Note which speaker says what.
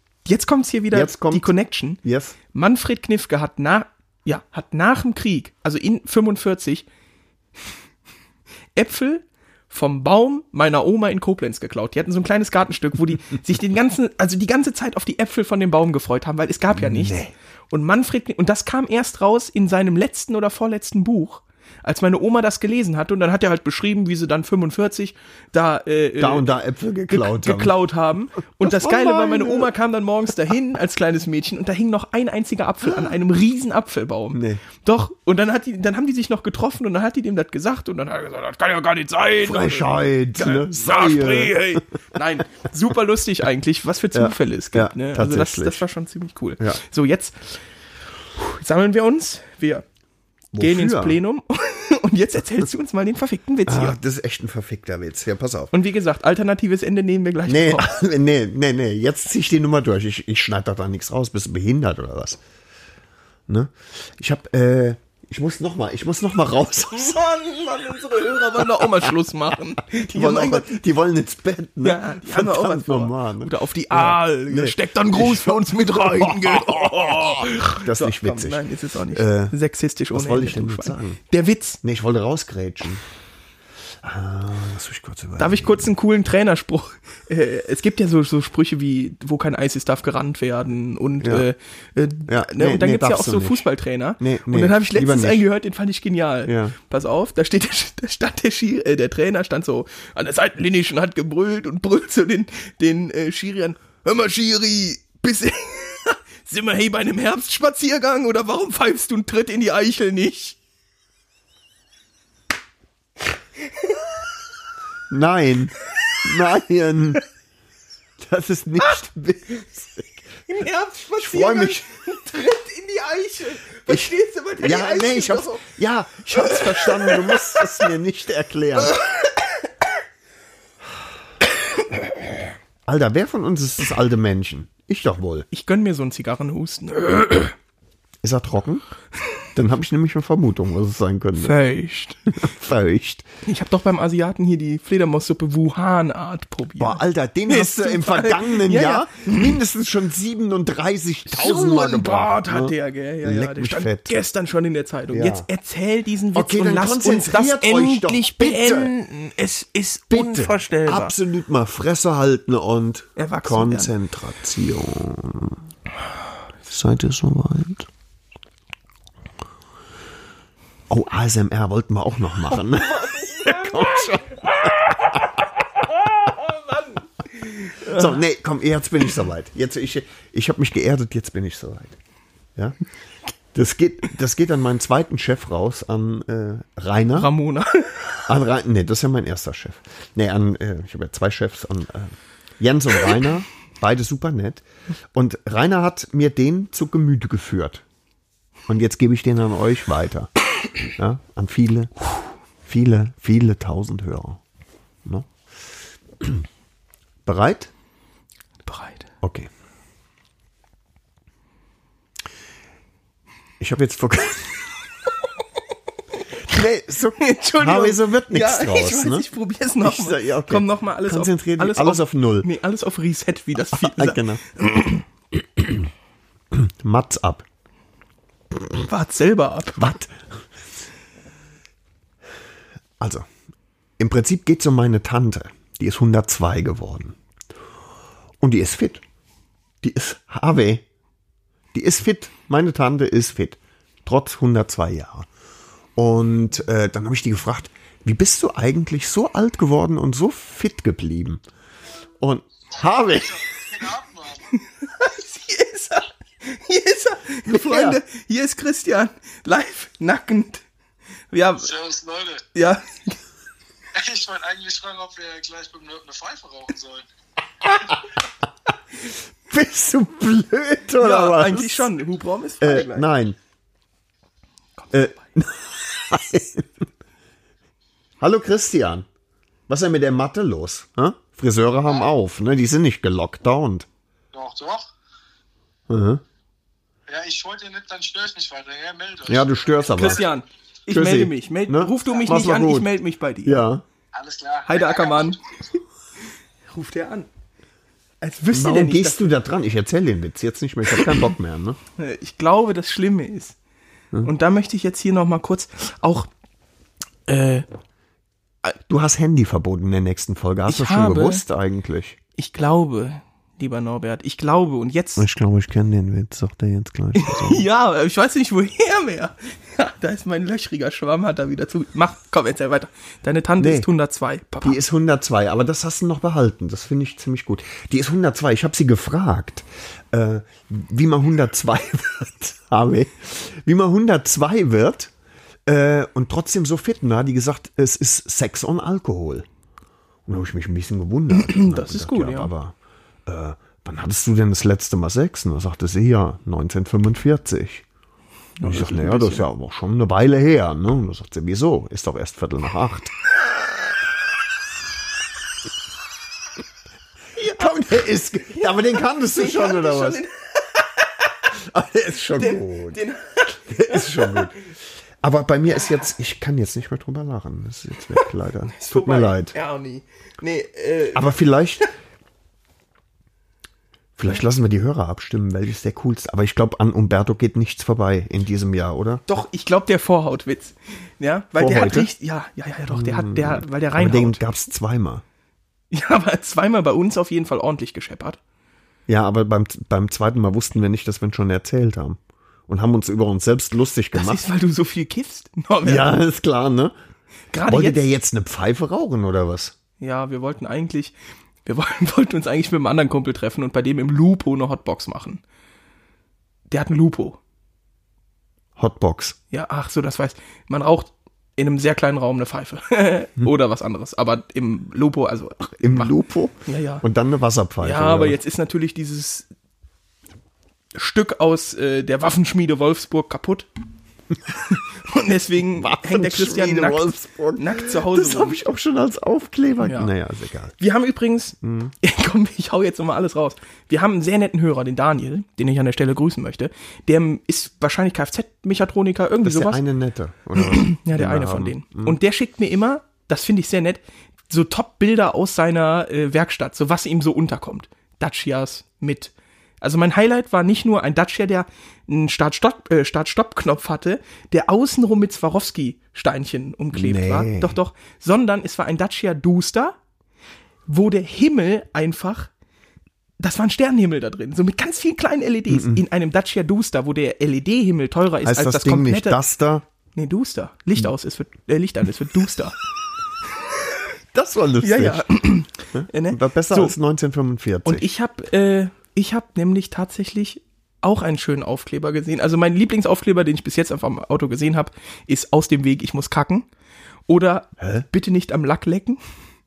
Speaker 1: Jetzt kommt's hier wieder
Speaker 2: Hm? Jetzt kommt-
Speaker 1: die Connection.
Speaker 2: Yes.
Speaker 1: Manfred Knifke hat, na, ja, hat nach dem Krieg, also in 45, Äpfel vom Baum meiner Oma in Koblenz geklaut. Die hatten so ein kleines Gartenstück, wo die sich den ganzen, also die ganze Zeit auf die Äpfel von dem Baum gefreut haben, weil es gab ja nichts. Und Manfred, Kni- und das kam erst raus in seinem letzten oder vorletzten Buch, als meine Oma das gelesen hatte. Und dann hat er halt beschrieben, wie sie dann 45 da, äh,
Speaker 2: Da
Speaker 1: äh,
Speaker 2: und da Äpfel
Speaker 1: ge-
Speaker 2: geklaut. haben.
Speaker 1: geklaut haben. Und das,
Speaker 2: war
Speaker 1: Geile war, meine
Speaker 2: Oh meine.
Speaker 1: Oma kam dann morgens dahin als kleines Mädchen und da hing noch ein einziger Apfel an einem riesen Apfelbaum.
Speaker 2: Nee.
Speaker 1: Doch, und dann, hat die, dann haben die sich noch getroffen und dann hat die dem das gesagt und dann hat er gesagt, das kann ja gar nicht sein.
Speaker 2: Frechheit. Ne?
Speaker 1: Saarspray, hey. Nein, super lustig eigentlich, was für Zufälle es gibt.
Speaker 2: ja,
Speaker 1: ne? Also das,
Speaker 2: tatsächlich.
Speaker 1: das war schon ziemlich cool.
Speaker 2: Ja.
Speaker 1: So, jetzt sammeln wir uns, wir gehen ins
Speaker 2: Wofür?
Speaker 1: Plenum und jetzt erzählst du uns mal den verfickten Witz
Speaker 2: Ah,
Speaker 1: hier.
Speaker 2: das ist echt ein verfickter Witz. Ja, pass auf.
Speaker 1: Und Oh. wie gesagt, alternatives Ende nehmen wir gleich
Speaker 2: Nee,
Speaker 1: noch.
Speaker 2: nee, nee, nee. Jetzt zieh ich die Nummer durch. Ich, ich schneide da nichts raus. Bist du behindert oder was? Ne? Ich hab, äh, ich muss noch mal, ich muss noch mal raus.
Speaker 1: Mann, Mann, unsere Hörer wollen doch auch mal Schluss machen.
Speaker 2: Die wollen, auch, die wollen ins Bett, ne?
Speaker 1: Ja, die haben ja auch was vor.
Speaker 2: normal, ne?
Speaker 1: Oder auf die Aal. ne?
Speaker 2: nee.
Speaker 1: Steckt dann Gruß für uns mit rein. gell?
Speaker 2: Das ist
Speaker 1: So,
Speaker 2: nicht
Speaker 1: komm,
Speaker 2: witzig.
Speaker 1: nein, ist jetzt auch nicht.
Speaker 2: Äh,
Speaker 1: Sexistisch
Speaker 2: was
Speaker 1: ohne
Speaker 2: wollte
Speaker 1: Ende,
Speaker 2: ich denn
Speaker 1: du
Speaker 2: jetzt
Speaker 1: Schwein.
Speaker 2: sagen?
Speaker 1: Der Witz.
Speaker 2: Nee, ich wollte rausgrätschen. Ah, lass mich kurz überlegen.
Speaker 1: Darf ich kurz einen coolen Trainerspruch? Äh, es gibt ja so, so Sprüche wie, wo kein Eis ist, darf gerannt werden. Und,
Speaker 2: Ja.
Speaker 1: äh, äh,
Speaker 2: Ja,
Speaker 1: ne,
Speaker 2: nee,
Speaker 1: und dann
Speaker 2: nee,
Speaker 1: gibt's ja auch
Speaker 2: darfst du
Speaker 1: so
Speaker 2: nicht.
Speaker 1: Fußballtrainer.
Speaker 2: Nee, nee,
Speaker 1: und dann habe ich
Speaker 2: lieber
Speaker 1: letztens
Speaker 2: nicht.
Speaker 1: einen gehört, den fand ich genial.
Speaker 2: Ja.
Speaker 1: Pass auf, da steht der, da stand der, Schiri, äh, der Trainer, stand so an der Seitenlinie schon, hat gebrüllt und brüllt so den, den äh, Schiri an. Hör mal, Schiri, bist Sind wir hey bei einem Herbstspaziergang oder warum pfeifst du einen Tritt in die Eichel nicht?
Speaker 2: Nein. Nein. Das ist nicht witzig.
Speaker 1: Im
Speaker 2: Ich freu
Speaker 1: Herbstspaziergang
Speaker 2: mich.
Speaker 1: tritt in die Eichel. Verstehst du, weil
Speaker 2: Ja, nee, ich hab's, ja, ich hab's verstanden. Du musst es mir nicht erklären. Alter, wer von uns ist das alte Menschen? Ich doch wohl.
Speaker 1: Ich gönn mir so einen Zigarrenhusten.
Speaker 2: Ist er trocken? Dann habe ich nämlich eine Vermutung, was es sein könnte.
Speaker 1: Feucht.
Speaker 2: Feucht.
Speaker 1: Ich habe doch beim Asiaten hier die Fledermaussuppe Wuhan-Art probiert.
Speaker 2: Boah, Alter, den hast du
Speaker 1: du
Speaker 2: im
Speaker 1: voll-
Speaker 2: vergangenen
Speaker 1: Ja, ja.
Speaker 2: Jahr mindestens schon 37.000
Speaker 1: so
Speaker 2: Mal
Speaker 1: ein
Speaker 2: gebracht.
Speaker 1: Bart hat
Speaker 2: ne?
Speaker 1: der, gell? Ja,
Speaker 2: Leck
Speaker 1: ja, der
Speaker 2: mich
Speaker 1: stand
Speaker 2: fett.
Speaker 1: gestern schon in der Zeitung.
Speaker 2: Ja.
Speaker 1: Jetzt erzähl diesen Witz
Speaker 2: Okay,
Speaker 1: und
Speaker 2: dann
Speaker 1: lasst uns das
Speaker 2: konzentriert euch doch,
Speaker 1: endlich
Speaker 2: bitte.
Speaker 1: beenden. Es ist
Speaker 2: Bitte
Speaker 1: unvorstellbar.
Speaker 2: absolut mal Fresse halten und
Speaker 1: Erwachsen werden.
Speaker 2: Konzentration. Seid ihr soweit? Oh, ASMR wollten wir auch noch
Speaker 1: Oh,
Speaker 2: machen. komm
Speaker 1: Oh,
Speaker 2: schon. so, nee, komm, jetzt bin ich soweit. Jetzt, ich ich habe mich geerdet, jetzt bin ich soweit. Ja? Das geht, das geht an meinen zweiten Chef raus, an äh, Rainer.
Speaker 1: Ramona.
Speaker 2: An Rein, nee, das ist ja mein erster Chef. Nee, an, äh, ich habe ja zwei Chefs, an äh, Jens und Rainer, beide super nett. Und Rainer hat mir den zu Gemüte geführt. Und jetzt gebe ich den an euch weiter. Ja, an viele, viele, viele tausend Hörer. Ne? Bereit?
Speaker 1: Bereit.
Speaker 2: Okay. Ich habe jetzt vor. nee, so,
Speaker 1: Entschuldigung.
Speaker 2: Aber so wird nichts
Speaker 1: ja,
Speaker 2: draus.
Speaker 1: Ich weiß,
Speaker 2: ne?
Speaker 1: ich probiere es nochmal.
Speaker 2: Ich sag- ja, okay.
Speaker 1: Komm nochmal alles, auf-
Speaker 2: Konzentrier dich, alles auf Null.
Speaker 1: Nee, alles auf Reset, wie das viel
Speaker 2: Ah, genau. Mats ab. genau.
Speaker 1: Wart selber ab.
Speaker 2: Was? Also, im Prinzip geht es um meine Tante. Die ist 102 geworden. Und die ist fit. Die ist HW. Die ist fit. Meine Tante ist fit. Trotz 102 Jahre. Und äh, dann habe ich die gefragt, wie bist du eigentlich so alt geworden und so fit geblieben? Und HW.
Speaker 3: äh,
Speaker 1: Hier ist er. Hier ist er. Freunde, hier ist Christian. Live, nackend. Ja,
Speaker 3: Servus, Leute.
Speaker 1: ja.
Speaker 3: Ich wollte eigentlich fragen, ob wir gleich beim Nerd eine Pfeife rauchen sollen.
Speaker 2: Bist du blöd oder
Speaker 1: ja
Speaker 2: was?
Speaker 1: eigentlich schon. Hubraum ist frei
Speaker 2: Äh,
Speaker 1: gleich.
Speaker 2: nein. Äh, nein. Hallo Christian. Was ist denn mit der Matte los? Hä? Friseure haben auf, ne? Die sind nicht gelockdownt.
Speaker 3: Doch, doch.
Speaker 2: Mhm.
Speaker 3: Ja, ich wollte nicht, dann störe ich nicht weiter. Ja, meldet euch.
Speaker 2: Ja, du störst aber.
Speaker 1: Christian, ich
Speaker 2: Tschüssi.
Speaker 1: melde mich. Meld,
Speaker 2: Ne?
Speaker 1: Ruf du mich
Speaker 2: Mach's
Speaker 1: nicht
Speaker 2: mal
Speaker 1: an,
Speaker 2: gut.
Speaker 1: ich melde mich bei dir.
Speaker 2: Ja.
Speaker 3: Alles klar.
Speaker 1: Heide Ackermann. Ruft er an. Als wüsste der
Speaker 2: Warum
Speaker 1: nicht,
Speaker 2: gehst du da dran? Ich erzähle den Witz jetzt nicht mehr. Ich habe keinen Bock mehr. Ne?
Speaker 1: Äh, ich glaube, das Schlimme ist.
Speaker 2: Hm?
Speaker 1: Und da möchte ich jetzt hier nochmal kurz auch. Äh,
Speaker 2: Du hast Handyverbot in der nächsten Folge. Hast
Speaker 1: Ich
Speaker 2: du schon
Speaker 1: habe-
Speaker 2: gewusst eigentlich?
Speaker 1: ich glaube, lieber Norbert, ich glaube und jetzt.
Speaker 2: Ich glaube, ich kenne den Witz. Sagt er jetzt gleich.
Speaker 1: Ja, ich weiß nicht woher mehr. Ja, da ist mein löchriger Schwamm, hat er wieder zu. Mach, komm, erzähl weiter. Deine Tante
Speaker 2: Nee.
Speaker 1: ist 102. Papa.
Speaker 2: Die ist 102, aber das hast du noch behalten. Das finde ich ziemlich gut. Die ist 102. Ich habe sie gefragt, äh, wie man 102 wird. Harvey. Wie man 102 wird äh, und trotzdem so fit. Und da hat die gesagt, es ist Sex und Alkohol. Und da habe ich mich ein bisschen gewundert. Und hab
Speaker 1: ist gut, ja.
Speaker 2: Aber äh, wann hattest du denn das letzte Mal Sex? Und da sagte sie, ja, 1945. Und ich sagte, naja, das ist ja aber auch schon eine Weile her. Ne? Und da sagt sie, wieso? Ist doch erst Viertel nach acht. Komm, der ist. Aber den kanntest du schon, oder was? Aber der ist schon gut.
Speaker 1: den-
Speaker 2: der ist schon gut. Aber bei mir ist jetzt, ich kann jetzt nicht mehr drüber lachen. Das ist jetzt weg, leider. Tut mir leid.
Speaker 1: Ja, nie. Nee, äh,
Speaker 2: Aber vielleicht. Vielleicht lassen wir die Hörer abstimmen, welches der coolste. Aber ich glaube, an Umberto geht nichts vorbei in diesem Jahr, oder?
Speaker 1: doch, ich glaube, der Vorhautwitz. Ja, weil der hat
Speaker 2: Vorhäute?
Speaker 1: richtig. Ja, ja, ja, doch, der hat, der, weil der
Speaker 2: Hm. Aber den
Speaker 1: reinhaut.
Speaker 2: gab es zweimal.
Speaker 1: Ja, aber zweimal bei uns auf jeden Fall ordentlich gescheppert.
Speaker 2: Ja, aber beim, beim zweiten Mal wussten wir nicht, dass wir ihn schon erzählt haben. Und haben uns über uns selbst lustig
Speaker 1: Das
Speaker 2: gemacht.
Speaker 1: ist, weil du so viel kiffst. Norbert.
Speaker 2: Ja, ist klar, ne?
Speaker 1: gerade
Speaker 2: Wollte
Speaker 1: jetzt.
Speaker 2: der jetzt eine Pfeife rauchen oder was?
Speaker 1: Ja, wir wollten eigentlich, wir wollten, wollten uns eigentlich mit einem anderen Kumpel treffen und bei dem im Lupo eine Hotbox machen. Der hat einen Lupo.
Speaker 2: Hotbox.
Speaker 1: Ja, ach so, das weiß. Man raucht in einem sehr kleinen Raum eine Pfeife.
Speaker 2: Hm.
Speaker 1: Oder was anderes. Aber im Lupo, also. Ach,
Speaker 2: Im Lupo?
Speaker 1: Ja, ja.
Speaker 2: Und dann eine Wasserpfeife.
Speaker 1: ja,
Speaker 2: oder
Speaker 1: aber
Speaker 2: was?
Speaker 1: jetzt ist natürlich dieses Stück aus äh, der Waffenschmiede Wolfsburg kaputt. und deswegen hängt der Christian
Speaker 2: Waffenschmiede
Speaker 1: nackt,
Speaker 2: Wolfsburg.
Speaker 1: nackt zu Hause
Speaker 2: Das
Speaker 1: rum.
Speaker 2: habe ich auch schon als Aufkleber.
Speaker 1: Ja.
Speaker 2: Naja, ist egal.
Speaker 1: Wir haben übrigens,
Speaker 2: Mhm.
Speaker 1: komm, ich hau jetzt nochmal alles raus. Wir haben einen sehr netten Hörer, den Daniel, den ich an der Stelle grüßen möchte. Der ähm, ist wahrscheinlich Kfz-Mechatroniker, irgendwie
Speaker 2: Ist der
Speaker 1: sowas.
Speaker 2: eine nette. Oder was?
Speaker 1: ja, der
Speaker 2: Den
Speaker 1: eine
Speaker 2: wir
Speaker 1: von
Speaker 2: haben.
Speaker 1: denen. Und der schickt mir immer, das finde ich sehr nett, so Top-Bilder aus seiner äh, Werkstatt, so was ihm so unterkommt. Dacias mit. Also mein Highlight war nicht nur ein Dacia, der einen Start-Stopp- äh, Start-Stopp-Knopf hatte, der außenrum mit Swarovski-Steinchen umklebt
Speaker 2: Nee.
Speaker 1: war. Doch, doch. Sondern es war ein Dacia Duster, wo der Himmel einfach, das war ein Sternenhimmel da drin, so mit ganz vielen kleinen LEDs in einem Dacia Duster, wo der LED-Himmel teurer ist
Speaker 2: Mhm. Heißt
Speaker 1: als
Speaker 2: das,
Speaker 1: also das,
Speaker 2: Ding
Speaker 1: komplette
Speaker 2: nicht das da?
Speaker 1: Nee, Duster. Licht
Speaker 2: Hm.
Speaker 1: aus, es wird, äh, Licht an, es wird Duster.
Speaker 2: Das war lustig.
Speaker 1: ja, ja. Äh, ne?
Speaker 2: War besser
Speaker 1: So,
Speaker 2: als 1945.
Speaker 1: Und ich habe äh, ich hab nämlich tatsächlich auch einen schönen Aufkleber gesehen. Also mein Lieblingsaufkleber, den ich bis jetzt auf dem Auto gesehen habe, ist aus dem Weg, ich muss kacken. Oder bitte nicht am Lack lecken.